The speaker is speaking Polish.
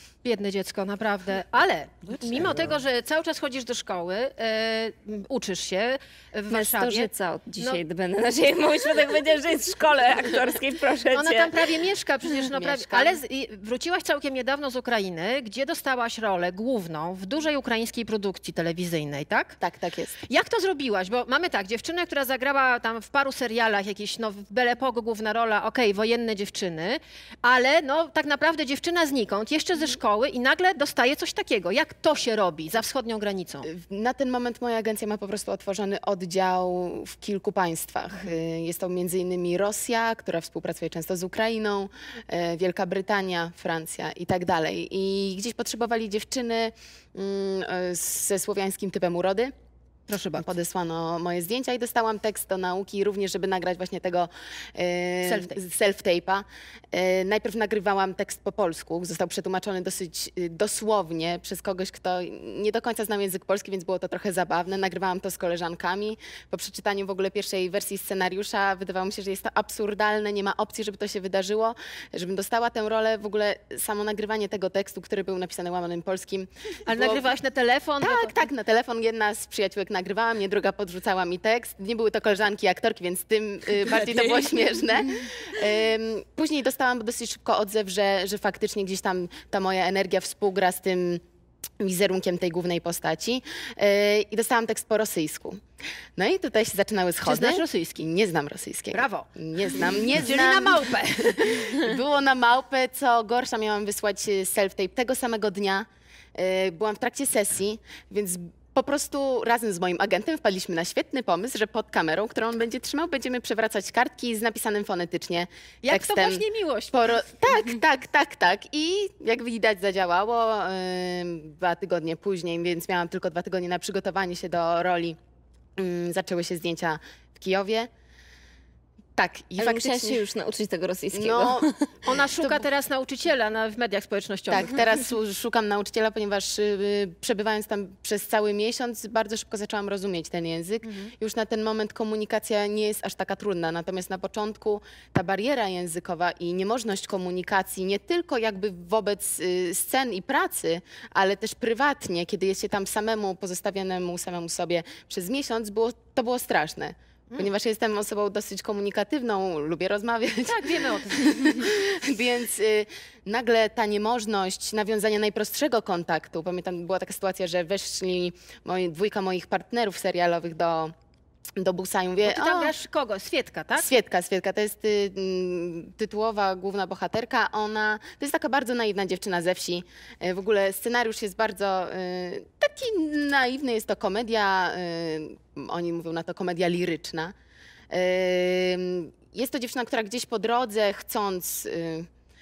Biedne dziecko, naprawdę. Ale mimo tego, że cały czas chodzisz do szkoły, e, uczysz się w Warszawie. Mestorzyca od dzisiaj będę na ziemi. Mój świadek powiedział, że jest w szkole aktorskiej, proszę Ona cię. tam prawie mieszka, przecież no prawie, Mieszkam. ale z, wróciłaś całkiem niedawno z Ukrainy, gdzie dostałaś rolę główną w dużej ukraińskiej produkcji telewizyjnej, tak? Tak, tak jest. Jak to zrobiłaś? Bo mamy tak, dziewczynę, która zagrała tam w paru serialach, jakieś, no w Belle Époque główna rola, okej, wojenne dziewczyny, ale no tak naprawdę dziewczyna znikąd, jeszcze ze szkoły i nagle dostaje coś takiego. Jak to się robi za wschodnią granicą? Na ten moment moja agencja ma po prostu otworzony oddział w kilku państwach. Y, Jest to między innymi Rosja, która współpracuje często z Ukrainą, e, Wielka Brytania, Francja i tak dalej. I gdzieś potrzebowali dziewczyny mm, ze słowiańskim typem urody. Proszę bardzo. Podesłano moje zdjęcia i dostałam tekst do nauki również, żeby nagrać właśnie tego e, Self-tape. self-tape'a. E, najpierw nagrywałam tekst po polsku, został przetłumaczony dosyć e, dosłownie przez kogoś, kto nie do końca znał język polski, więc było to trochę zabawne. Nagrywałam to z koleżankami. Po przeczytaniu w ogóle pierwszej wersji scenariusza wydawało mi się, że jest to absurdalne, nie ma opcji, żeby to się wydarzyło, żebym dostała tę rolę. W ogóle samo nagrywanie tego tekstu, który był napisany łamanym polskim. Ale było- nagrywałaś na telefon? tak, tak, na telefon jedna z przyjaciółek nagrywała mnie, druga podrzucała mi tekst. Nie były to koleżanki aktorki, więc tym y, bardziej to było śmieszne. Ym, później dostałam dosyć szybko odzew, że, że faktycznie gdzieś tam ta moja energia współgra z tym wizerunkiem tej głównej postaci Yy, i dostałam tekst po rosyjsku. No i tutaj się zaczynały schody. znasz rosyjski? Nie znam rosyjskiego. Brawo. Nie znam, nie Czyli znam. na małpę. Było na małpę, co gorsza, miałam wysłać y, self-tape tego samego dnia. Y, Byłam w trakcie sesji, więc po prostu razem z moim agentem wpadliśmy na świetny pomysł, że pod kamerą, którą on będzie trzymał, będziemy przewracać kartki z napisanym fonetycznie Jak tekstem. to właśnie miłość. Poro... Tak, tak, tak, tak. I jak widać zadziałało dwa tygodnie później, więc miałam tylko dwa tygodnie na przygotowanie się do roli. Zaczęły się zdjęcia w Kijowie. Tak, i Ale faktycznie... się już nauczyć tego rosyjskiego. No, Ona szuka teraz nauczyciela na, w mediach społecznościowych. Tak, teraz szukam nauczyciela, ponieważ y, przebywając tam przez cały miesiąc, bardzo szybko zaczęłam rozumieć ten język. Już na ten moment komunikacja nie jest aż taka trudna, natomiast na początku ta bariera językowa i niemożność komunikacji nie tylko jakby wobec y, scen i pracy, ale też prywatnie, kiedy jest się tam samemu, pozostawionemu samemu sobie przez miesiąc, było, to było straszne. Ponieważ jestem osobą dosyć komunikatywną, lubię rozmawiać. Tak, wiemy o tym. Więc y, nagle ta niemożność nawiązania najprostszego kontaktu. Pamiętam, była taka sytuacja, że weszli moi, dwójka moich partnerów serialowych do, do busa i mówię, Bo ty tam "O, grasz kogo? Swietka, tak? Swietka, Swietka, to jest y, mm, tytułowa główna bohaterka. Ona to jest taka bardzo naiwna dziewczyna ze wsi. Y, w ogóle scenariusz jest bardzo y, taki naiwny, jest to komedia, y, oni mówią na to komedia liryczna. Jest to dziewczyna, która gdzieś po drodze, chcąc